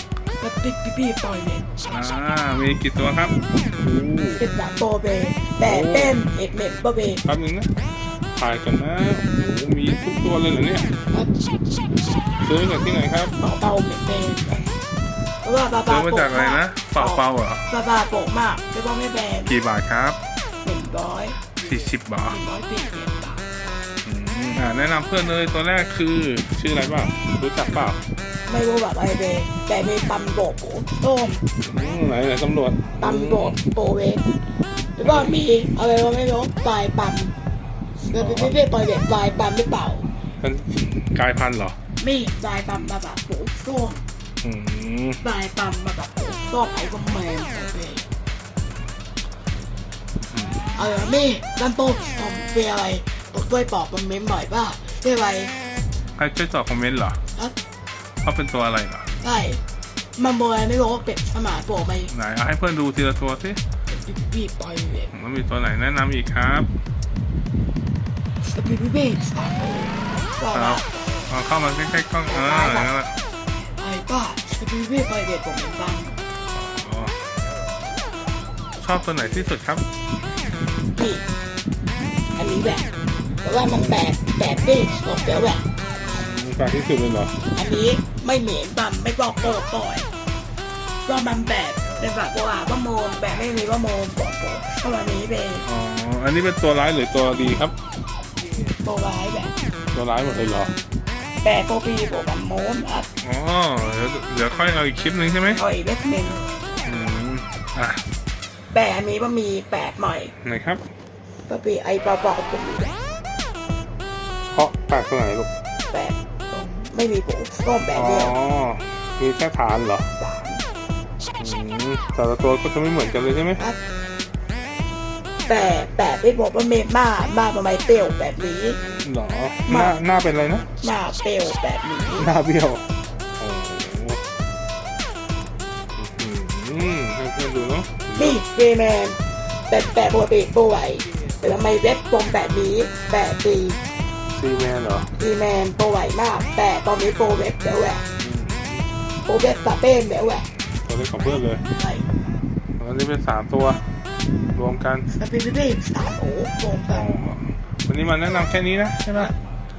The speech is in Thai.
กระติกพี่ๆปล่อยเล่นอ่ามีกี่ตัวครับโอ้เป็นแบบโปเบแต่เต้นเอ็ดเม็ดโปเบแป๊บนึงนะถ่ายกันนะโอ้มีทุกตัวเลยเหรอเนี่ยซื้อมาจากที่ไหนครับเบาเบาเม็ดเบนเพราะว่าบาบาซื้อมาจากอะไรนะเป่าเป่าเหรอบาบาโปะมากไม่ว่าไม่แบนกี่บาทครับหนึ่งร้อยสี่สิบบาหทนึ่งร้อยสี่สิบบาทอืมอ่าแนะนำเพื่อนเลยตัวแรกคือชื่ออะไรบ้างรู้จักเปล่าไม่รู้แบบอะไรเบแต่มีตำโบกส้มอืมไหนไหนตำรวจตำโบกโปเวแล้วก็มีอะไรว่าไม่รู้ปลายปั๊มแล้วพี่พี่ปล่อยเด็กปลายปั๊มหรือเปล่าเป็นกลายพันธุ์เหรอมีปลายปั๊มมาแบบโปะส้มอืมปลายปั๊มมาแบบชอบไอ้ก็แมนเลยเออนี่ด้านโต๊ะผมเป็นอะไรต กด้วยปอกมันเม้มหน่อยป่ะได้ไรใครช่วยตอบคอมเมนต์เหรอครับเขาเป็นตัวอะไรเหรอใช่มันโบราณไม่รู้ว่าเป็ดสมาโปไปไหนเอาให้เพื่อนดูทีละตัวสิพี่พี่ปล่อยเลยแล้วมีตัวไหนแนะนำอีกครับสปีพี่พี่สามก็เอาเอาเข้ามาใกล้ๆกล้องเอออย่างนั้นแหละไอ้ก็สปีพี่ปล่อยเด็ดผมเป็นบ้างอ๋อชอบตัวไหนที่สุดครับพี่อันนี้แบบ แต่ว่ามันแบบแบบพี่ตกแล้วแบบมีแปลกที่สุดเลยเหรอ อันนี้ไม่เหม็นบัมไม่บอกโปรปล่อยก็มันแบบเป็นแบบว่าว่าโมนแบบไม่มีว่าโมนปล่อยปล่อยก็วันนี้เป็นอ๋อ อันนี้เป็นตัวร้ายหรือตัวดีครับโปรไว้แบบตัวร้ายหมดเลยเหรอแบบโปรปีโปรบัมโมนอัดอ๋อเดี๋ยวเดี๋ยวค่อยเอาอีกคลิปหนึ่งใช่ไหมถอยเล็กหนึ่งอืมอะแต่อันนี้มันมีแปดใหม่ไหนครับโปรปีไอ้ปลาบอกผมแบบ เพราะแปลกตัวไหนลูกแปดไม่มีโปรส้มแบบอ๋อเดียวมีแค่ฐานเหรอสามอืมแต่ละตัวก็จะไม่เหมือนกันเลยใช่ไหมอัดแต่แต่ไม่บอกว่าเมม่ามาทำไมเปรี้ยวแบบนี้เหรอหน้าหน้าเป็นอะไรนะหน้าเปรี้ยวแบบนี้ หน้าเบี้ยวโอ้โหอื้อหือให้เพื่อนดูเนาะนี่เรแมนแต่แต่ปกติป่วยแต่ทำไมเว็บปมแบบนี้แปดปี ซีแมนเหรอเรแมนป่วยมาก แต่ตอนนี้โปรเว็บแล้วแหละโปรเว็บตาเป้นแล้วแหละตัวเล็กของเพื่อนเลยใช่อันนี้เป็นสามตัว รวมกันแต่เป็นเรื่องสามโอ้โกงอ๋กัอนวันนี้มาแนะนำแค่นี้นะใช่ไหม